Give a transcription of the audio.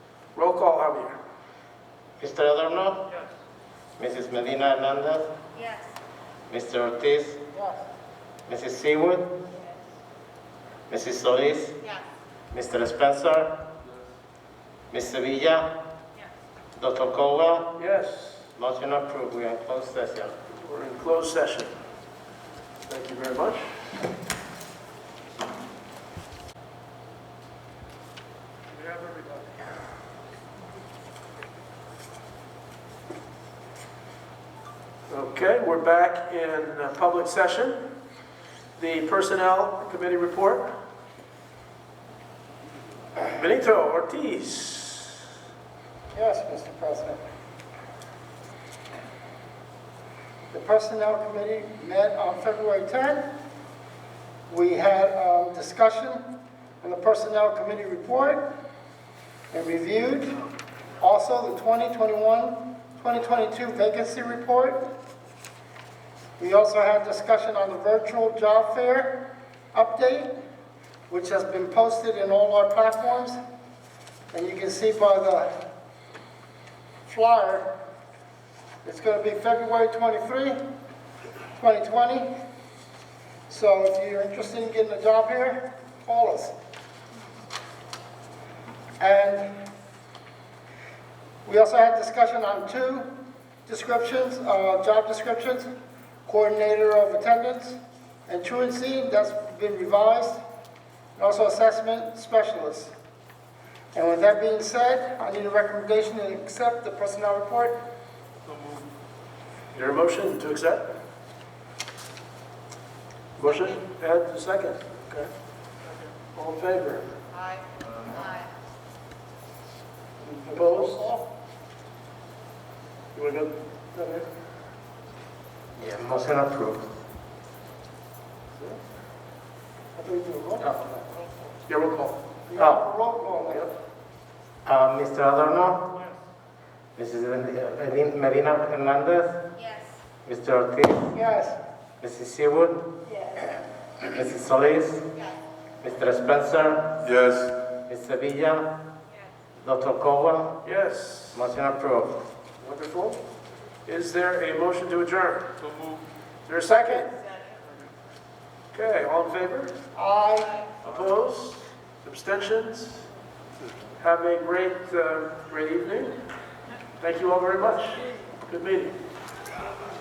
Roll call, Javier. Mr. Adorno? Mrs. Medina Hernandez? Yes. Mr. Ortiz? Mrs. Seawood? Mrs. Solis? Yes. Mr. Spencer? Ms. Sevilla? Yes. Dr. Caldwell? Yes. Motion approved, we are in closed session. We're in closed session. Thank you very much. Okay, we're back in uh, public session. The Personnel Committee report. Benito Ortiz. Yes, Mr. President. The Personnel Committee met on February 10th. We had um, discussion on the Personnel Committee report and reviewed also the 2021-2022 vacancy report. We also had discussion on the virtual job fair update, which has been posted in all our platforms. And you can see by the flyer. It's going to be February 23, 2020. So if you're interested in getting a job here, call us. And we also had discussion on two descriptions, uh, job descriptions, coordinator of attendance and truancy, that's been revised, and also assessment specialist. And with that being said, I need a recommendation to accept the personnel report. Is there a motion to accept? Motion, and a second, okay. All in favor? Aye. Aye. Opposed? You want to go? okay. Yeah, motion approved. I believe you were wrong. Yeah, roll call. You have a roll call now. Uh, Mr. Adorno? Mrs. Medi- Medin- Medina Hernandez? Yes. Mr. Ortiz? Yes, Mrs. Seawood? Mrs. Solis? Yes. Mr. Spencer? Yes, Ms. Sevilla? Dr. Caldwell? Yes, Motion approved. wonderful. Is there a motion to adjourn? So move. Is there a second? Okay, all in favor? I, Opposed? Abstentions? Have a great, uh, great evening. Thank you all very much. Good meeting.